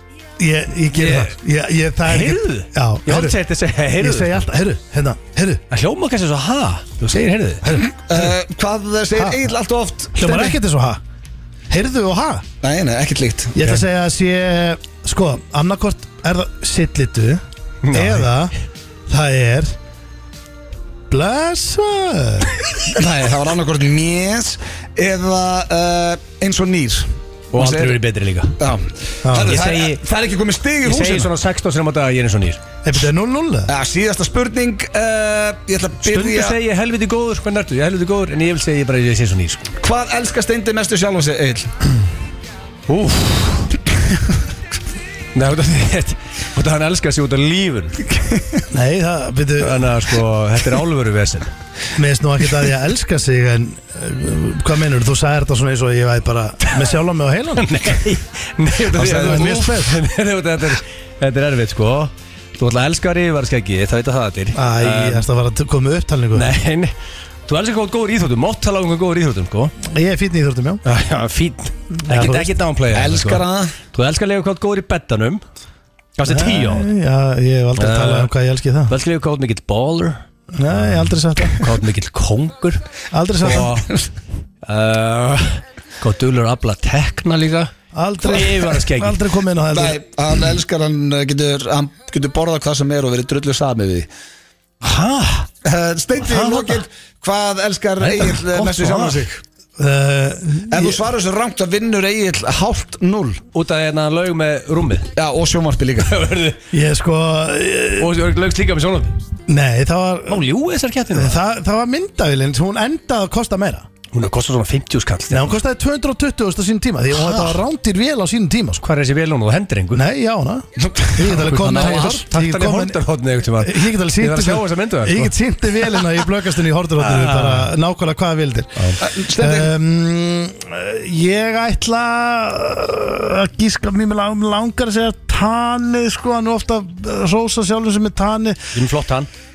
Ég, ég ger Ég- það Ég, ég, það er ekki- heyrðu, Já, ég hótti heyrðu. þetta að segja heyrðu Ég segi alltaf, heyrðu, hérna, heyrðu Það hljóma kannski svo, ha? Þú segir, heyrðu, heyrðu. uh, Hvað Ha? segir Egil allt og oft Hljómar Steindi? ekkert eins og ha Heyrðu og ha Nei, nei, ekkert líkt Ég ætla að segja að sé Sko, annarkort er það sitlitu Eða það er Blessa Nei, það var annarkort mjens eða uh, eins og nýr Hann Og aldrei segir- verið betri líka Já, Herðu, Ég það, segi- er, það er ekki komið stig í Ég segi húsinu svona 16 sinum á dag að ég er eins og nýr Er þetta 0-0? eða? Já, síðasta spurning uh, Ég ætla að Stundu byrja segi ég helviti góður, hvernig ertu? Ég er helviti góður, en ég vil segja ég bara að ég sé eins og nýr sko. Hvað elskar Steindi mestu sjálf á sig, Egil? Úff Nei, út af því Út af hann elskar sig út af lífun Nei, það, veitu, Þannig að sko, þetta er álveru vesen mér finnst nú ekkert að ég elska sig En uh, hvað meinur, þú sagði þetta svona eins og ég væði bara Með sjálf á mig á heilan Nei, nei, út af Hann því sagði það að þú- mjög sveið. Nei, út af þetta er- Þetta er erfitt, sko Þú ætla að elska rífarskeggi, það veit að það er Æ, ég ætla að fara að koma með upptalningu Um. Nei, nei. þú elskar góð góður íþróttum Mátt tala um hvað góður íþróttum, sko Ég er fínn í þjórtum, já Já, já, fín þú Ekkert veist. ekki downplay sko. Elskar hana Þú elskar að lega hvað góður í bettanum Eh. Gafst þið tíu á það? Já, ég hef aldrei Eh. talað um hvað ég elski það Völdriðu gátt mikill baller Nei, ég hef aldrei sagt það Gátt mikill kongur Aldrei sagt það Og Gátt dullur að afla tekna líka Aldrei, Ég var að skeggi. aldrei komið inn á það Nei, hann elskar hann eh, getur, hann getur borðað hvað sem er og verið drullu samið við Hæ? uh, Steindi í Hvað var lokin Hvað elskar Nei, Egil gott sko. mest við svar. sjálfan sig? Nei Ef þú svarar þessu rangt að vinnur Egil hálft null Út af hérna laug með rúmið Já, og sjónvarpi líka Og Ég sko eh, laugst líka með sjónum Nei, það var Má ljú þessar kettinu Það, það var myndavillin, hún endaði að kosta meira Hún er kostar svona 50 skall Nei, hún kostaði 220.000 á sínum tíma Því að þetta var rándir vel á sínum tíma sko. Hvað er þessi vel hún og hendur engu? Nei, já, hana Ég get alveg komið Hann á hart Takk hann í hortarhóttni Ég Ég get alveg var að sjá þessa sýnt myndu sko. Ég get sýnt þið velina í blökastunni í hortarhóttinu bara nákvæmlega hvað það vildir Eh, Eh. Steindi, um, Ég ætla uh, að gíska mér lang, langar að segja Tani sko, hann er ofta að rósa sjálfum sem er Tani Ég er flott hann